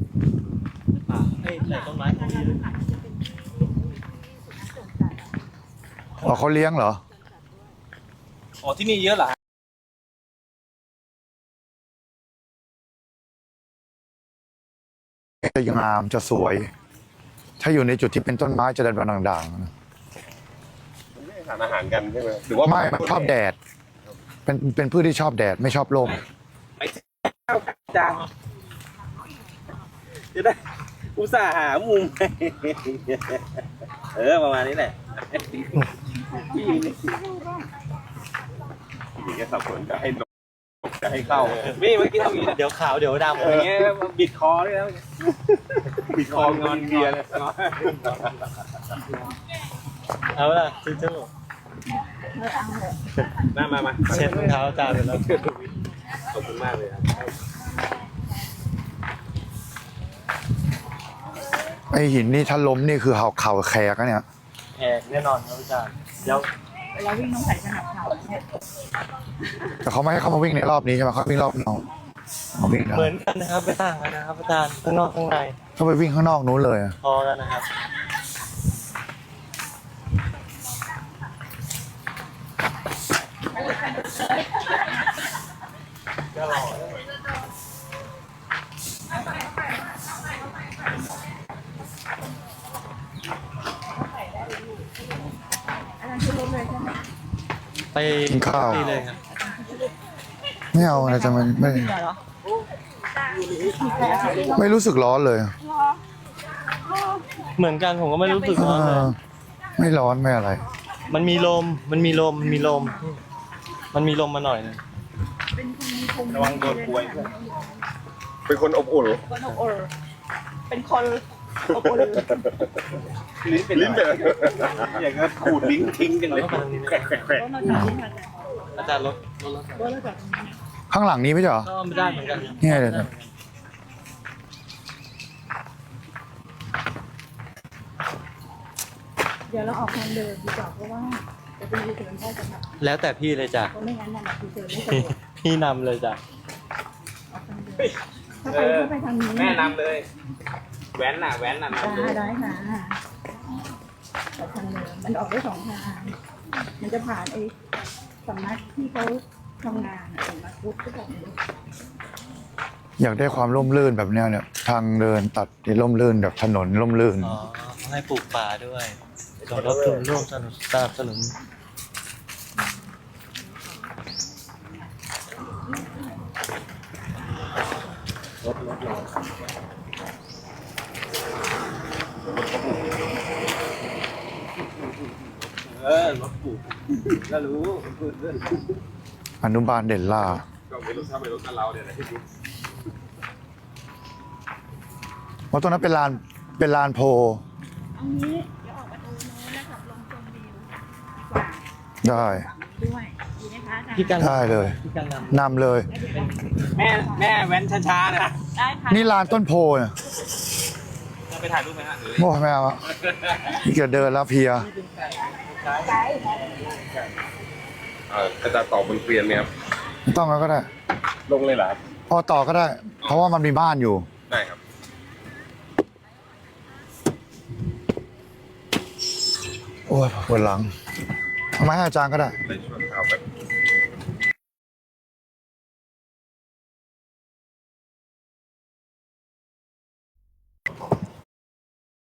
ป่าเอ้ยใส่ต้นไม้ตรงนี้เลยอ๋อเขาเลี้ยงเหรอ อ๋อที่นี่เยอะเหรอ จะงามจะสวย ถ้าอยู่ในจุดที่เป็นต้นไม้จะเดินแบบด่างๆนะทานอาหารกันใช่ไหมหรือว่าไม่มันชอบแดด เป็นเป็นพืชที่ชอบแดดไม่ชอบลมจางจะได้อุตส่าห์หามุมเออประมาณนี้แหละพี่นี่อย่างเงี้ยสับสนจะให้นก จะให้เข้าพี่เมื่อกี้ทำอย่างนี้นะเดี๋ยวขาวเดี๋ยวดำอย่างเงี้ยบิดคอด้วยแล้วบิดคองอนเบียร์เลยเอาล่ะซื้อเจ้ามามามาเช็ดรองเท้าอาจารย์ไปแล้วขอบคุณมากเลยครับไอหินนี่ถ้าล้มนี่คือเข่าเข่าแขกนะเนี่ยแหกแน่นอนครับอาจารย์เดี๋ยว เราวิ่งต้องใส่สนับเข่าเนี่ยแต่เขาไม่ให้เข้ามาวิ่งในรอบนี้ใช่ไหมเขาวิ่งรอบนอกเขาวิ่งได้เหมือนกันนะครับไม่ต่างกันนะครับอาจารย์ข้างนอกข้างในเขาไปวิ่งข้างนอกนู้นเลยอะพอกันนะครับ ไปกินข้าว ตีเลยครับไม่เอานะจะมันไม่ไม่รู้สึกร้อนเลยเหมือนกันผมก็ไม่รู้สึกเอร้อนเลยอไม่ร้อนไม่อะไร มันมีลมมันมีลมมันมีลม มันมีลมมาหน่อยหนึงระวังโดนป่วยเพื่อนเป็นคนอบอุ่นคนอบอุ่น เป็นคนอบอุ่น ลิ้นเป็นลิ้นเป็นอย่างนั้นขูดลิ้นทิ้งกันเราเลยต้องไปตรงนี้ไหมแขวะแขวะแขวะอาจารย์รถรถรถข้างหลังนี้ไม่ใช่เหรอก็ไม่ได้เหมือนกันเนี่ยเดี๋ยวนะเดี๋ยวเราออกทางเดินดีกว่าเพราะว่าจะเป็นยูเทิร์นได้จะแบบแล้วแต่พี่เลยจ้ะเพราะไม่งั้นน่ะยูเทิร์นไม่สะพี่ดวกพี่นำเลยจ้ะถ้าไปถ้าไปทางนี้แม่นำเลย แว้นน่ะแว้นน่ะนำเลได้ยได้ค่ะออกทางเดินมันออกได้สองทางมันจะผ่านไอ้สำนักที่เขาทำงานอะสำนักพุทธก็บอกเลยอยากได้ความร่มรื่นแบบเนี้ยเนี่ยทางเดินตัดที่ร่มรื่นแบบถนนร่มรื่น อ๋อต้องให้ปลูกป่าด้วยสมรบทุนร่วมสนับสนับสนุน เออรถปลูกก็รู้อนุบาลเด่นล่า ก็ไม่รู้ถ้าไม่รู้กันเราเนี่ยนะที่ดูเพราะตรงนั้นเป็นลานเป็นลานโพเอางี้เดี๋ยวออกประตูโน้นแล้วขับลงชมวิวดีกว่าได้ ด้วยดีไหมคะอาจารย์พี่กันได้เลย พี่กันนำนำเลย แม่แม่แว้นช้าๆนะได้ค่ะนี่ลานต้นโพเนี่ยจะไปถ่ายรูปไหมฮะหรือโม่ไม่เอาอะนี่เกิดเดินแล้วเพลีย เอ่ออาจารย์ตอบนเกวียนไหมครับ ไม่ต้องแล้วก็ได้ลงเลยเหรอครับพอต่อก็ได้ เพราะว่ามันมีบ้านอยู่ ได้ครับ โอ้ยปวดหลังเอาไมาให้อาจารย์ก็ได้ได้ช่วยครับ